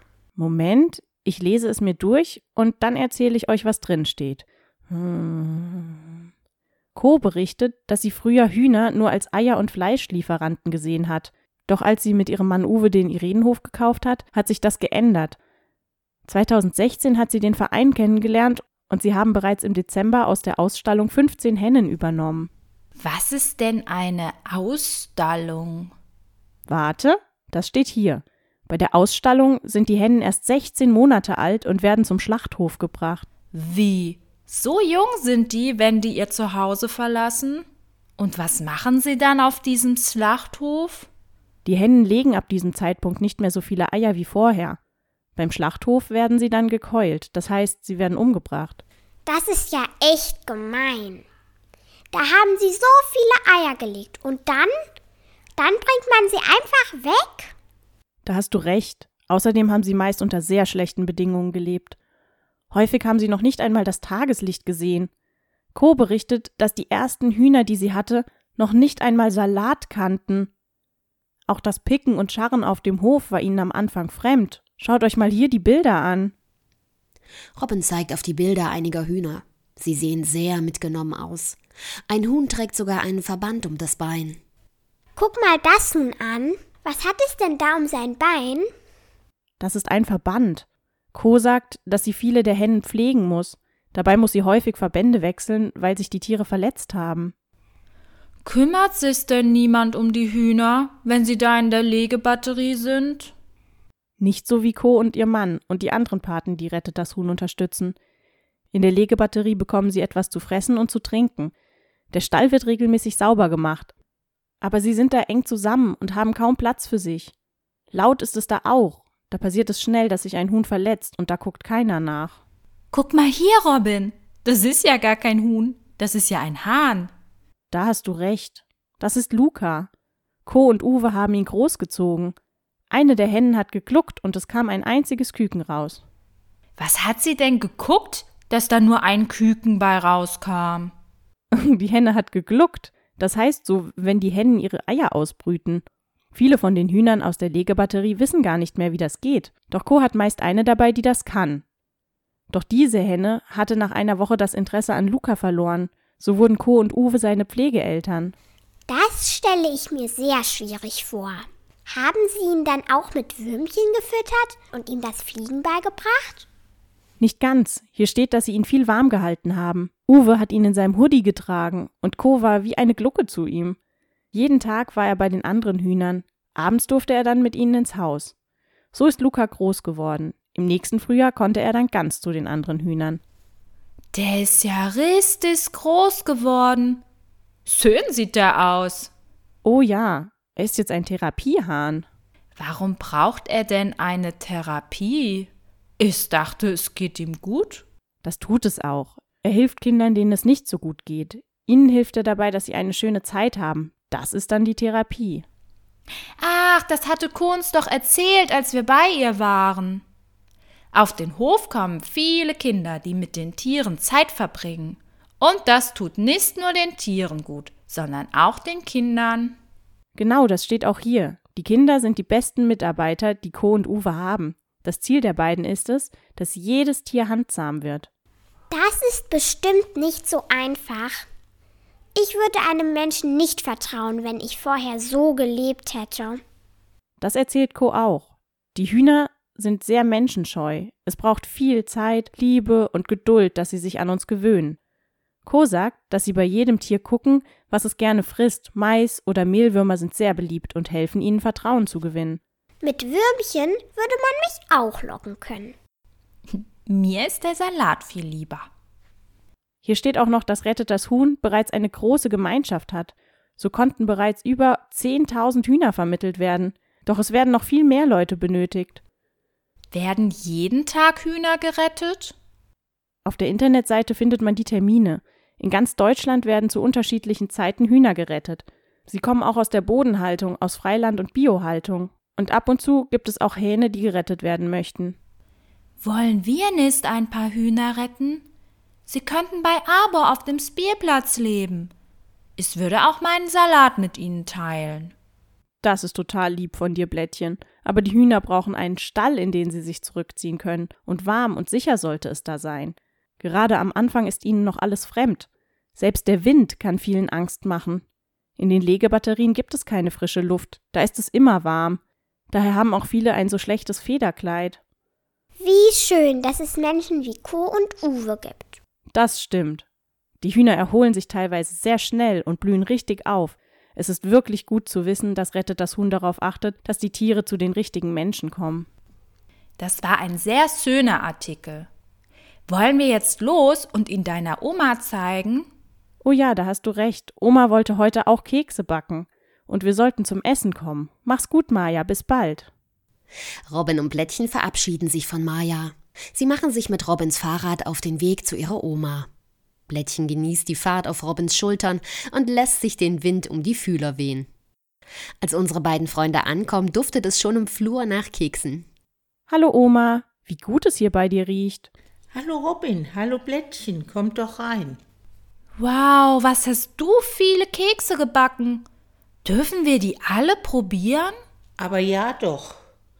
Moment, ich lese es mir durch und dann erzähle ich euch, was drin steht. Hm. Co berichtet, dass sie früher Hühner nur als Eier- und Fleischlieferanten gesehen hat. Doch als sie mit ihrem Mann Uwe den Irenenhof gekauft hat, hat sich das geändert. 2016 hat sie den Verein kennengelernt und sie haben bereits im Dezember aus der Ausstallung 15 Hennen übernommen. Was ist denn eine Ausstallung? Warte, das steht hier. Bei der Ausstallung sind die Hennen erst 16 Monate alt und werden zum Schlachthof gebracht. Wie? So jung sind die, wenn die ihr Zuhause verlassen? Und was machen sie dann auf diesem Schlachthof? Die Hennen legen ab diesem Zeitpunkt nicht mehr so viele Eier wie vorher. Beim Schlachthof werden sie dann gekeult, das heißt, sie werden umgebracht. Das ist ja echt gemein. Da haben sie so viele Eier gelegt und dann, dann bringt man sie einfach weg? Da hast du recht. Außerdem haben sie meist unter sehr schlechten Bedingungen gelebt. Häufig haben sie noch nicht einmal das Tageslicht gesehen. Co berichtet, dass die ersten Hühner, die sie hatte, noch nicht einmal Salat kannten. Auch das Picken und Scharren auf dem Hof war ihnen am Anfang fremd. Schaut euch mal hier die Bilder an. Robin zeigt auf die Bilder einiger Hühner. Sie sehen sehr mitgenommen aus. Ein Huhn trägt sogar einen Verband um das Bein. Guck mal das Huhn an. Was hat es denn da um sein Bein? Das ist ein Verband. Co sagt, dass sie viele der Hennen pflegen muss. Dabei muss sie häufig Verbände wechseln, weil sich die Tiere verletzt haben. Kümmert sich denn niemand um die Hühner, wenn sie da in der Legebatterie sind? Nicht so wie Co. und ihr Mann und die anderen Paten, die Rettet das Huhn unterstützen. In der Legebatterie bekommen sie etwas zu fressen und zu trinken. Der Stall wird regelmäßig sauber gemacht. Aber sie sind da eng zusammen und haben kaum Platz für sich. Laut ist es da auch. Da passiert es schnell, dass sich ein Huhn verletzt und da guckt keiner nach. Guck mal hier, Robin. Das ist ja gar kein Huhn. Das ist ja ein Hahn. Da hast du recht. Das ist Luca. Co und Uwe haben ihn großgezogen. Eine der Hennen hat gegluckt und es kam ein einziges Küken raus. Was hat sie denn geguckt, dass da nur ein Küken bei rauskam? Die Henne hat gegluckt. Das heißt so, wenn die Hennen ihre Eier ausbrüten. Viele von den Hühnern aus der Legebatterie wissen gar nicht mehr, wie das geht. Doch Co hat meist eine dabei, die das kann. Doch diese Henne hatte nach einer Woche das Interesse an Luca verloren. So wurden Co und Uwe seine Pflegeeltern. Das stelle ich mir sehr schwierig vor. Haben Sie ihn dann auch mit Würmchen gefüttert und ihm das Fliegen beigebracht? Nicht ganz. Hier steht, dass sie ihn viel warm gehalten haben. Uwe hat ihn in seinem Hoodie getragen und Co war wie eine Glucke zu ihm. Jeden Tag war er bei den anderen Hühnern. Abends durfte er dann mit ihnen ins Haus. So ist Luca groß geworden. Im nächsten Frühjahr konnte er dann ganz zu den anderen Hühnern. Der ist ja richtig groß geworden. Schön sieht der aus. Oh ja, er ist jetzt ein Therapiehahn. Warum braucht er denn eine Therapie? Ich dachte, es geht ihm gut. Das tut es auch. Er hilft Kindern, denen es nicht so gut geht. Ihnen hilft er dabei, dass sie eine schöne Zeit haben. Das ist dann die Therapie. Ach, das hatte Kohns doch erzählt, als wir bei ihr waren. Auf den Hof kommen viele Kinder, die mit den Tieren Zeit verbringen. Und das tut nicht nur den Tieren gut, sondern auch den Kindern. Genau, das steht auch hier. Die Kinder sind die besten Mitarbeiter, die Co und Uwe haben. Das Ziel der beiden ist es, dass jedes Tier handsam wird. Das ist bestimmt nicht so einfach. Ich würde einem Menschen nicht vertrauen, wenn ich vorher so gelebt hätte. Das erzählt Co auch. Die Hühner sind sehr menschenscheu. Es braucht viel Zeit, Liebe und Geduld, dass sie sich an uns gewöhnen. Co sagt, dass sie bei jedem Tier gucken, was es gerne frisst. Mais oder Mehlwürmer sind sehr beliebt und helfen ihnen Vertrauen zu gewinnen. Mit Würmchen würde man mich auch locken können. Mir ist der Salat viel lieber. Hier steht auch noch, dass Rettet das Huhn bereits eine große Gemeinschaft hat. So konnten bereits über 10.000 Hühner vermittelt werden. Doch es werden noch viel mehr Leute benötigt. Werden jeden Tag Hühner gerettet? Auf der Internetseite findet man die Termine. In ganz Deutschland werden zu unterschiedlichen Zeiten Hühner gerettet. Sie kommen auch aus der Bodenhaltung, aus Freiland und Biohaltung. Und ab und zu gibt es auch Hähne, die gerettet werden möchten. Wollen wir nicht ein paar Hühner retten? Sie könnten bei Arbor auf dem Spielplatz leben. Ich würde auch meinen Salat mit ihnen teilen. Das ist total lieb von dir, Blättchen. Aber die Hühner brauchen einen Stall, in den sie sich zurückziehen können. Und warm und sicher sollte es da sein. Gerade am Anfang ist ihnen noch alles fremd. Selbst der Wind kann vielen Angst machen. In den Legebatterien gibt es keine frische Luft, da ist es immer warm. Daher haben auch viele ein so schlechtes Federkleid. Wie schön, dass es Menschen wie Co und Uwe gibt. Das stimmt. Die Hühner erholen sich teilweise sehr schnell und blühen richtig auf. Es ist wirklich gut zu wissen, dass Rettet das Huhn darauf achtet, dass die Tiere zu den richtigen Menschen kommen. Das war ein sehr schöner Artikel. Wollen wir jetzt los und ihn deiner Oma zeigen? Oh ja, da hast du recht. Oma wollte heute auch Kekse backen. Und wir sollten zum Essen kommen. Mach's gut, Maja, bis bald. Robin und Blättchen verabschieden sich von Maja. Sie machen sich mit Robins Fahrrad auf den Weg zu ihrer Oma. Blättchen genießt die Fahrt auf Robins Schultern und lässt sich den Wind um die Fühler wehen. Als unsere beiden Freunde ankommen, duftet es schon im Flur nach Keksen. Hallo Oma, wie gut es hier bei dir riecht. Hallo Robin, hallo Blättchen, kommt doch rein. Wow, was hast du viele Kekse gebacken? Dürfen wir die alle probieren? Aber ja doch.